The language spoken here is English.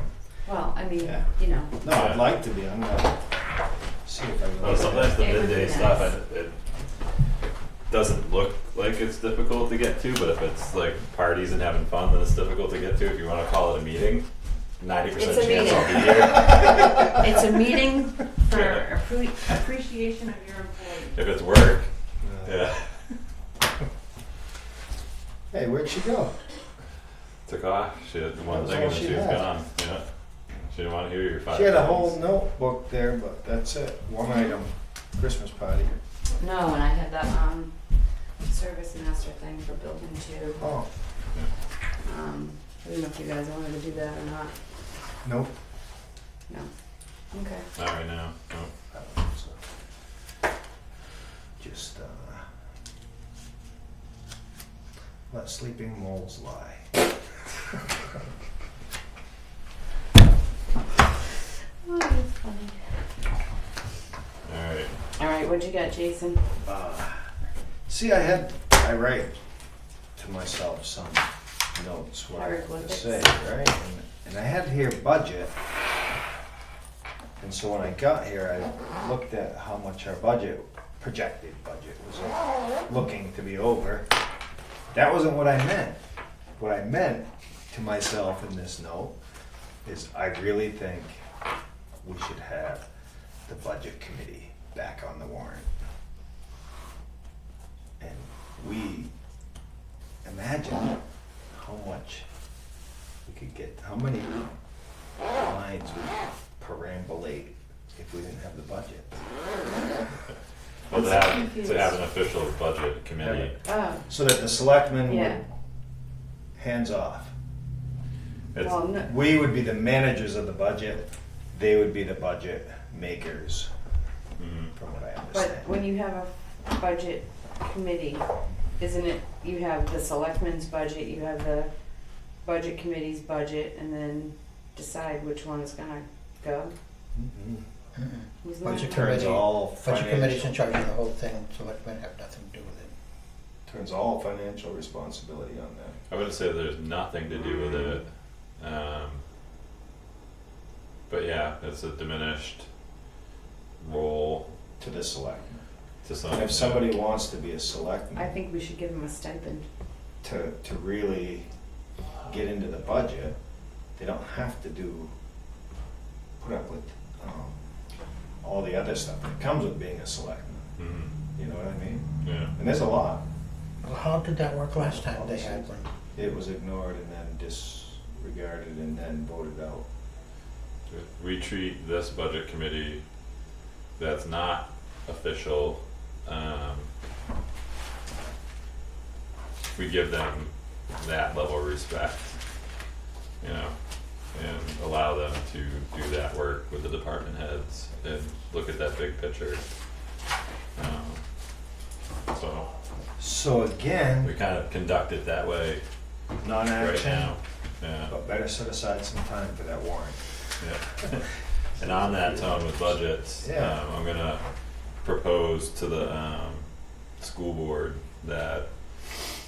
Well, I mean, Yeah. you know, No, I'd like to be, I'm gonna see if I can. Well, sometimes the It would be midday nice. stuff, it, it doesn't look like it's difficult to get to, but if it's like parties and having fun, then it's difficult to get to. If you wanna call it a meeting, ninety percent It's a chance I'll be meeting. here. it's a meeting for Yeah. appre- appreciation of your employee. If it's work, Uh, yeah, Hey, where'd she go? took off, she had one That's thing all and then she she was had. gone, yeah. She didn't wanna hear your five She had a things. whole notebook there, but that's it, one item, Christmas party. No, and I had that, um, service master thing for building two. Oh, Um, I don't know if you guys wanted to do that or not. nope. No. Okay. Not right now, no. I don't think so. Just, uh, let sleeping moles lie. Oh, that's funny. Alright, All right, what'd you get, Jason? Uh, See, I had, I write to myself some notes, what I have to Hieroglyphics. say, right? And- And I had here budget. And so when I got here, I looked at how much our budget, projected budget was uh, looking to be over. That wasn't what I meant. What I meant to myself in this note is I really think we should have the budget committee back on the warrant. And we imagine how much we could get, how many lines would perambulate if we didn't have the budget. well, I'm to so have, confused. to have an official budget committee, Oh, So that the selectmen yeah. would, hands off. it's, Well, no, We would be the managers of the budget, they would be the budget makers, mm, from what I but understand. when you have a budget committee, isn't it, you have the selectmen's budget, you have the budget committee's budget, and then decide which one is gonna go? Mhm. Who's not? Budget Turns committee, all budget committee's in financial, charge of the whole thing, selectmen have nothing to do with it. turns all financial responsibility on them. I wouldn't say there's nothing to do with it. Mm. Um, but yeah, it's a diminished role to the selectmen. to some And if extent. somebody wants to be a I selectman, think we should give them a stipend. to, to really get into the budget, they don't have to do, put up with, um, all the other stuff that comes with being a selectman, Mhm, you know what I mean? yeah. And there's a lot, Well, how did that work last time they had one? it was ignored and then disregarded and then voted out. We treat this budget committee that's not official, um. We give them that level of respect, you know, and allow them to do that work with the department heads and look at that big picture. Um, so So we again, kind of conduct it that way right non-action, now, yeah. but better set aside some time for that warrant. Yeah. And on that tone with budgets, Yeah. um, I'm gonna propose to the, um, school board that